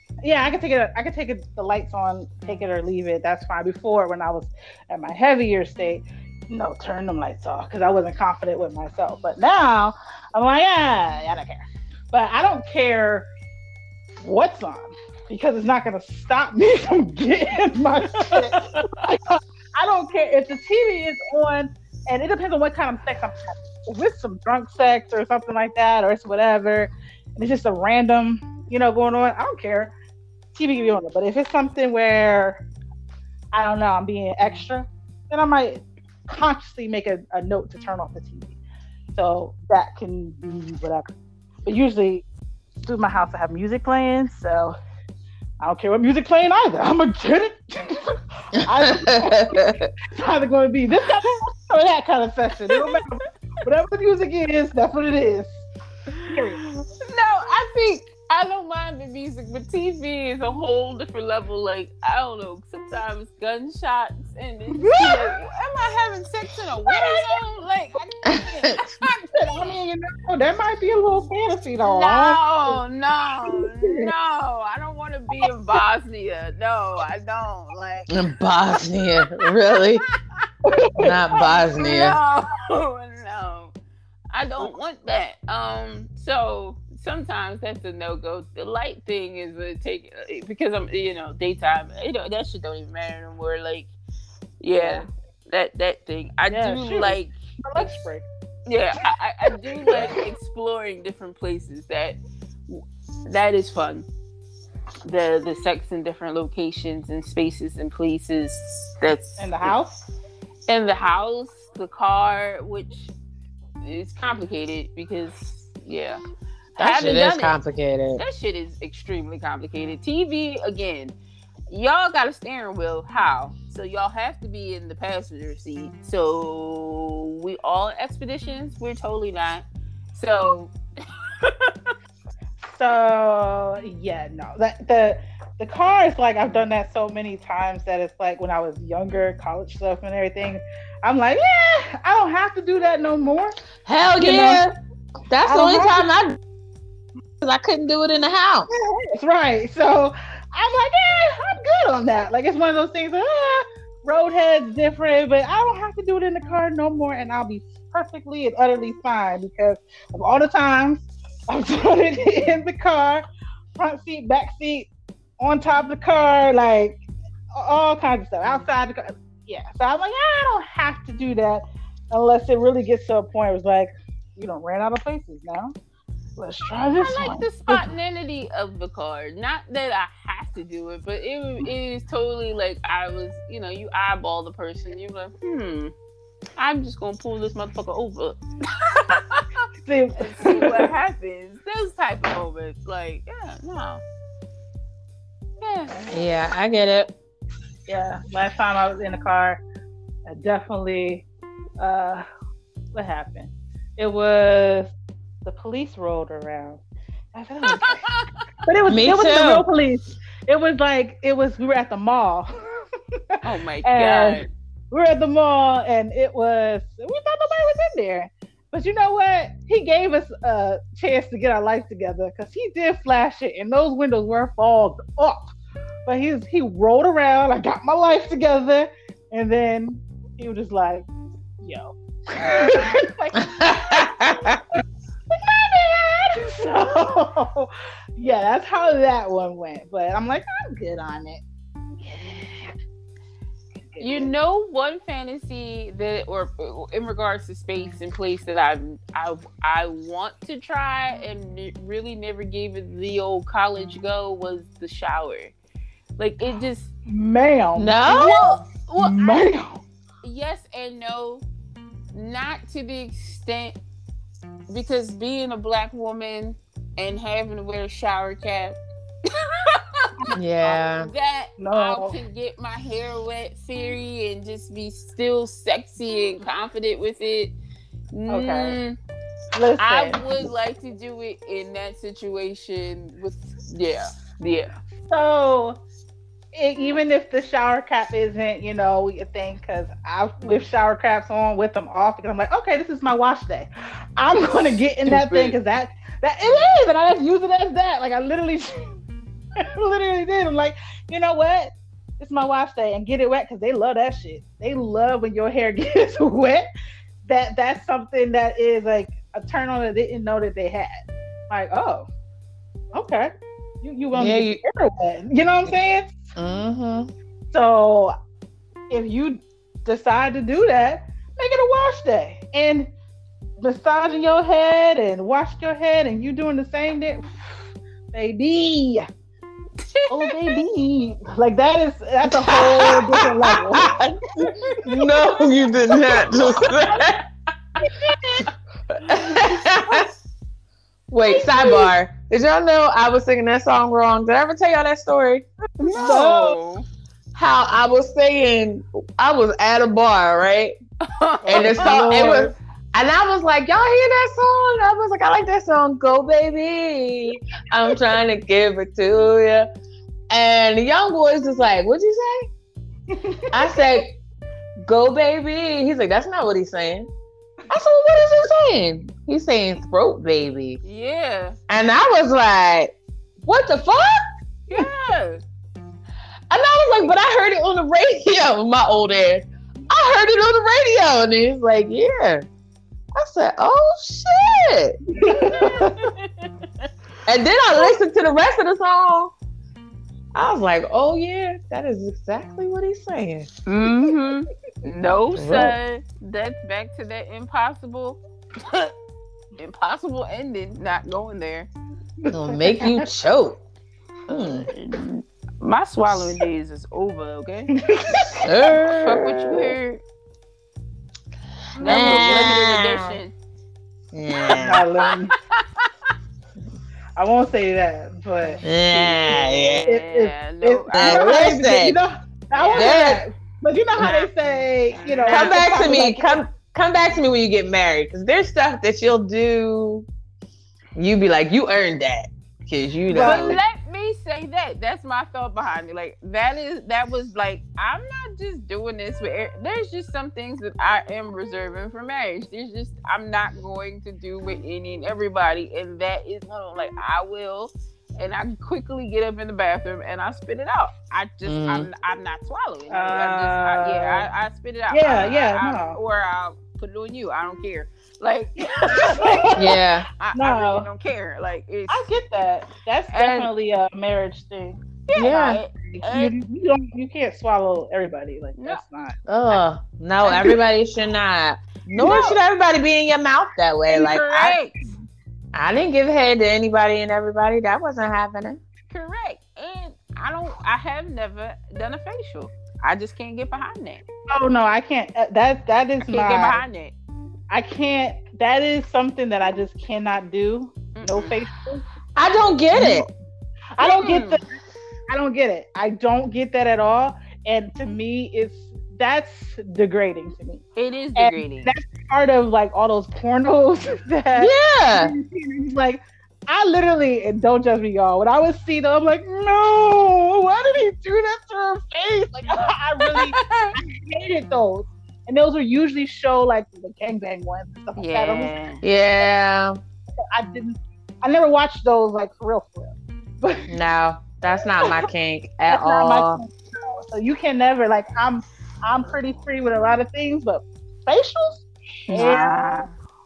Yeah, I can take it. I can take it. The lights on, take it or leave it. That's fine. Before, when I was at my heavier state, no, turn them lights off because I wasn't confident with myself. But now I'm like, yeah, I don't care. But I don't care what's on because it's not going to stop me from getting my shit. I don't care if the TV is on, and it depends on what kind of sex I'm having. Some drunk sex or something like that, or it's whatever, and it's just a random, you know, going on, I don't care. TV can be on it. But if it's something where I don't know, I'm being extra, then I might consciously make a, a note to turn off the TV. So that can be whatever. But usually through my house I have music playing, so I don't care what music playing either. I'm gonna get it. it's either going to be this kind of, or that kind of session. Whatever the music is, that's what it is. No, I think I don't mind the music, but TV is a whole different level. Like I don't know, sometimes gunshots and it's, like, am I having sex in a war zone? Like I, I mean, you know, that might be a little fantasy though. No, no, no. I don't want to be in Bosnia. No, I don't. Like in Bosnia, really? Not Bosnia. No, no. I don't want that. Um, so sometimes that's a no go. The light thing is a take because I'm you know daytime. You know that shit don't even matter anymore. Like yeah, that that thing. I yeah, do shoot. like lunch break. Yeah, I, I do like exploring different places. That that is fun. The the sex in different locations and spaces and places. That's in the house. In the house, the car, which is complicated because yeah that shit is complicated. It. That shit is extremely complicated. TV again, y'all got a steering wheel. How? So y'all have to be in the passenger seat. So we all expeditions. We're totally not. So. so yeah, no. That the the car is like I've done that so many times that it's like when I was younger, college stuff and everything. I'm like, yeah, I don't have to do that no more. Hell you yeah. Know? That's the only time I because I couldn't do it in the house. That's right. So I'm like, yeah, I'm good on that. Like it's one of those things. Ah, roadhead's different, but I don't have to do it in the car no more, and I'll be perfectly and utterly fine because of all the times I've done it in the car, front seat, back seat, on top of the car, like all kinds of stuff outside the car. Yeah. So I'm like, I don't have to do that unless it really gets to a point where it's like, you don't ran out of places now. Let's try this I like one. the spontaneity of the card. Not that I have to do it, but it, it is totally like I was, you know, you eyeball the person. You're like, hmm, I'm just gonna pull this motherfucker over. see, see what happens. Those type of moments, like, yeah, no. Yeah. Yeah, I get it. Yeah. Last time I was in the car, I definitely uh what happened? It was the police rolled around. Said, oh, but it was Me it was the real police. It was like it was we were at the mall. Oh my And- god. we were at the mall and it was we thought nobody was in there. But you know what? He gave us a chance to get our life together because he did flash it and those windows were fogged up. But he's he rolled around, I got my life together, and then he was just like, yo. like, so yeah, that's how that one went. But I'm like, I'm good on it. You know, one fantasy that, or in regards to space and place that I I I want to try and really never gave it the old college mm-hmm. go was the shower. Like it just Ma'am. no. well, well I- Ma'am. yes and no, not to the extent because being a black woman and having to wear a shower cap. Yeah. that No. I can get my hair wet theory and just be still sexy and confident with it. Okay. Mm, Listen. I would like to do it in that situation with yeah. Yeah. So, e- even if the shower cap isn't, you know, your thing, because I with shower caps on, with them off, because I'm like, okay, this is my wash day. I'm gonna get in that thing because that that it is, and I just use it as that. Like I literally, literally did. I'm like, you know what? It's my wash day, and get it wet because they love that shit. They love when your hair gets wet. That that's something that is like a turn on that they didn't know that they had. Like, oh, okay. You you want Yeah, to you- get your hair wet. You know what I'm saying? Mm-hmm. So if you decide to do that, make it a wash day. And massaging your head and wash your head and you doing the same thing. Baby. Oh baby. Like that is that's a whole different level. no, you did not just say. Wait, sidebar. Did y'all know I was singing that song wrong? Did I ever tell y'all that story? No. How I was saying I was at a bar, right? And the song it was and I was like, y'all hear that song? I was like, I like that song, Go Baby. I'm trying to give it to you. And the young boy's just like, what'd you say? I said, Go Baby. He's like, that's not what he's saying. I said, well, what is he saying? He's saying throat baby. Yeah. And I was like, what the fuck? Yeah. And I was like, but I heard it on the radio, my old ass. I heard it on the radio. And he's like, yeah. I said, oh shit. and then I listened to the rest of the song. I was like, oh yeah, that is exactly what he's saying. Mm-hmm. No, sir. That's back to that impossible, impossible ending. Not going there. It'll make you choke. Mm. My swallowing days is over. Okay. Sir. Fuck what you heard. That Nah. was limited edition. Yeah. I won't say that, but Yeah, yeah. It- it- no, you I- know how they- you know, I won't say that. But you know how they say, you know, Come back to me. like- Come come back to me when you get married. Cause there's stuff that you'll do. You be like, you earned that. Cause you But know. let me say that that's my thought behind it. Like that is that was like I'm not just doing this for. air- There's just some things that I am reserving for marriage. There's just I'm not going to do with any and everybody, and that is one of. Like I will, and I quickly get up in the bathroom and I spit it out. I just Mhm. I'm I'm not swallowing. it. I just I, yeah I, I spit it out. Yeah, I- yeah, I- I- no. Or I'll put it on you. I don't care. Like yeah. I, I really don't care. Like it's I get that. That's And- definitely a marriage thing. Yeah. I- You, you don't, you can't swallow everybody. Like No. that's not. Oh no, everybody should not. Nor should everybody be in your mouth that way. Like I, correct. I didn't give head to anybody and everybody. That wasn't happening. Correct. And I don't I have never done a facial. I just can't get behind that. Oh no, I can't. uh, That that is I can't my. get behind that. I can't. That is something that I just cannot do. No Mm-mm. facial. I don't get it. I don't get Mm. the. I don't get it. I don't get that at all. And to me, it's that's degrading to me. It is And degrading. That's part of like all those pornos that Yeah. It's like I literally, and don't judge me, y'all. When I was seeing them, I'm like, no, why did he do that to her face? Like, I really I hated those. And those are usually show like the gangbang ones and stuff like that. I'm Yeah. Yeah. I didn't, I never watched those like for real, for real. But No, that's not my kink at that's not my all. thing. So you can never like, I'm, I'm pretty free with a lot of things, but facials, Nah.